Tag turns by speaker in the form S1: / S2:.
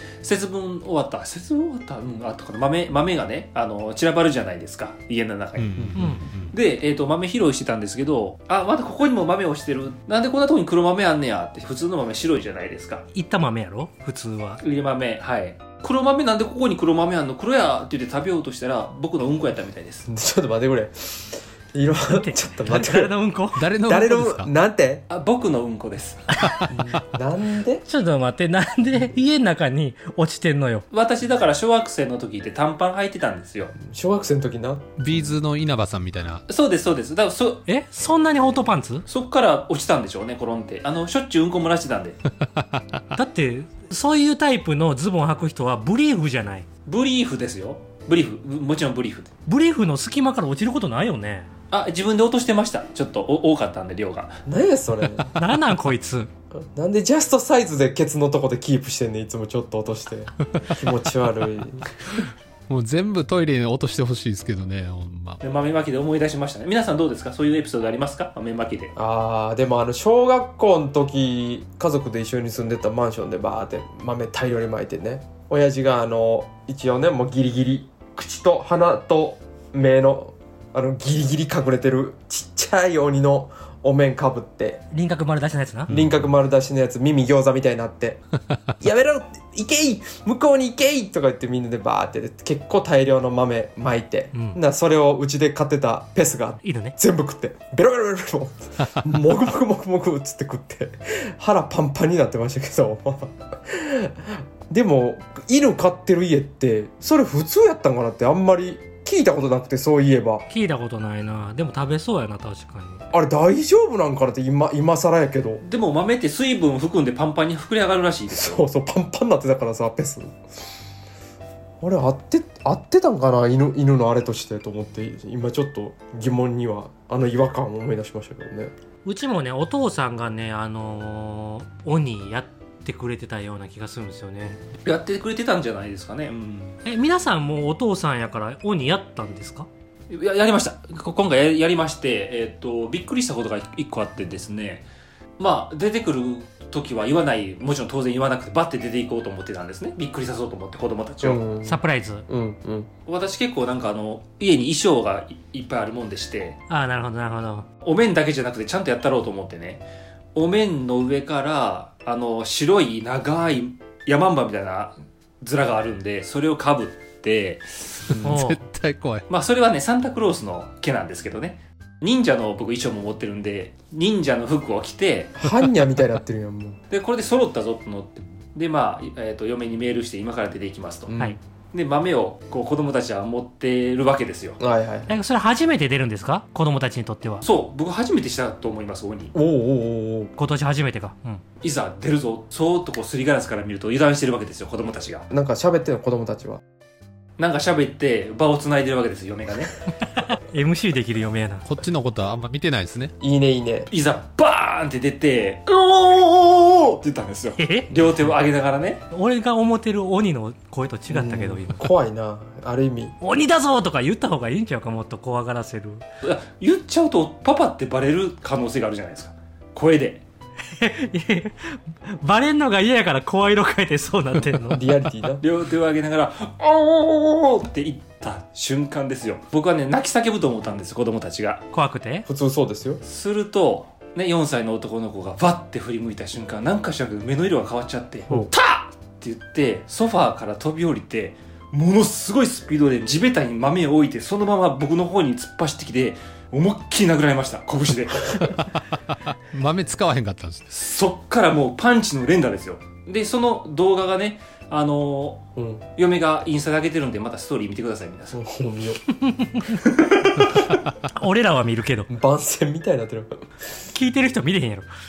S1: 節分終わった節分終わったうんあとかな豆豆がねあの散らばるじゃないですか家の中
S2: うん
S1: に、
S2: うん
S1: で、えー、と豆拾いしてたんですけどあまだここにも豆落ちてるなんでこんなとこに黒豆あんねやって普通の豆白いじゃないですか
S3: いった豆やろ普通は。
S1: ゆで豆はい黒豆なんでここに黒豆あんの黒やって言って食べようとしたら僕のうんこやったみたいです
S4: ちょっと待ってくれいろ
S3: て
S4: ちょっと待って
S3: 誰
S4: くれ
S3: のうんこ
S2: うん。誰の
S4: 誰
S2: ことです
S4: の
S2: か
S4: なんて
S1: あ僕のうんこです
S4: なんで
S3: ちょっと待って、なんで家の中に落ちてんのよ。
S1: 私だから小学生の時って短パン履いてたんですよ
S4: 小学生の時な
S2: ビーズの稲葉さんみたいな。
S1: そうですそうですだからそ
S3: えそんなにホートパンツ
S1: そっから落ちたんでしょうねコロンってあのしょっちゅううんこ漏らしてたんで
S3: だって、そういうタイプのズボン履く人はブリーフじゃない。
S1: ブリーフですよブリーフぶもちろんブリーフ
S3: ブリーフの隙間から落ちることないよね。
S1: あ自分で落としてましたちょっとお多かったんで量が
S4: 何 やそれ
S3: なんなんこいつ。
S4: なんでジャストサイズでケツのとこでキープしてんねんいつもちょっと落として気持ち悪い
S2: もう全部トイレに落としてほしいですけどね、ほんま。
S1: で豆まきで思い出しましたね皆さんどうですかそういうエピソードありますか豆まきで
S4: あーでもあの小学校の時家族で一緒に住んでたマンションでバーって豆大量にまいてね親父があの一応ねもうギリギリ口と鼻と目のあのギリギリ隠れてるちっちゃい鬼のお面かぶって
S3: 輪郭丸出しのやつな。
S4: 輪郭丸出しのやつ耳餃子みたいにな って「やめろ行けい向こうに行けい!」とか言ってみんなでバーってで結構大量の豆まいて、
S3: うん
S4: なそれをうちで買ってたペスが
S3: 犬ね。
S4: 全部食ってベロベロベロベロもぐもぐもぐもぐっつって食って腹パンパンになってましたけどでも犬飼ってる家ってそれ普通やったんかなってあんまり聞いたことなくてそういえば
S3: 聞いたことないな。でも食べそうやな、確かに。
S4: あれ大丈夫なんかなって今今更やけど
S1: でも豆って水分含んでパンパンに膨れ上がるらしいです
S4: そうそうパンパンになってたからさペスあれ合って合ってたんかな犬犬のあれとしてと思って今ちょっと疑問にはあの違和感を思い出しましたけどね
S3: うちもね、お父さんがね、あのー鬼やってくれてたような気がするんですよね。
S1: やってくれてたんじゃないですかねうん
S3: え、皆さんもお父さんやから鬼やったんですか
S1: ややりましたこ今回ややりまして、えっとびっくりしたことが1個あってですねまあ出てくる時は言わないもちろん当然言わなくてバッて出ていこうと思ってたんですねびっくりさそうと思って子供たちを、
S4: うん
S3: サプライズ。
S4: うんうん
S1: 私結構なんかあの家に衣装がいいっぱいあるもんでして
S3: ああ、なるほど、なるほど。
S1: お面だけじゃなくてちゃんとやったろうと思ってねお面の上からあの白い長い山んばみたいな面があるんでそれをかぶって
S3: おう
S2: 絶対怖い。
S1: まあそれはねサンタクロースの毛なんですけどね忍者の僕衣装も持ってるんで忍者の服を着て
S4: 般若みたいになってるやんもう
S1: でこれで揃ったぞと思ってでまあ、えーと嫁にメールして今から出ていきますと、
S4: うん
S3: はい
S1: で豆をこう子供たちは持ってるわけですよ
S4: はいはい
S3: え、それ初めて出るんですか子供たちにとっては。
S1: そう僕初めてしたと思います鬼
S4: おうおうおうおう
S3: 今年初めてか。うん。
S1: いざ出るぞそーっとこうすりガラスから見ると油断してるわけですよ子供たちが
S4: なんか喋ってんの子供たちは
S1: なんか喋って場をつないでるわけですよ嫁がね
S3: MC できる嫁やな。
S2: こっちのことはあんま見てないですね。
S4: いいねいいね
S1: いざバーンって出て「うおー!」って言ったんですよ
S3: え
S1: 両手を上げながらね
S3: 俺が思ってる鬼の声と違ったけど、
S4: うん
S3: 今。
S4: 怖いなある意味
S3: 鬼だぞとか言った方がいいんちゃうか、もっと怖がらせる。
S1: いや言っちゃうとパパってバレる可能性があるじゃないですか声で
S3: バレんのが嫌やから声色変えてそうなってん の。
S4: リアリティな
S1: 両手を上げながら「おー!」って言った瞬間ですよ僕はね泣き叫ぶと思ったんです子供たちが
S3: 怖くて
S4: 普通そうですよ
S1: するとね4歳の男の子がバッて振り向いた瞬間なんか知らんけど目の色が変わっちゃって
S3: お
S1: 「タッ!」って言ってソファーから飛び降りてものすごいスピードで地べたに豆を置いてそのまま僕の方に突っ走ってきて思いっきり殴られました拳で
S2: 豆使わへんかったんですね
S1: そっからもうパンチの連打ですよでその動画がねあの
S4: うん
S1: 嫁がインスタで上げてるんでまたストーリー見てください皆さん
S4: もう見よ
S3: 俺らは見るけど
S4: う番宣みたいになってる
S3: 聞いてる人見れへんやろ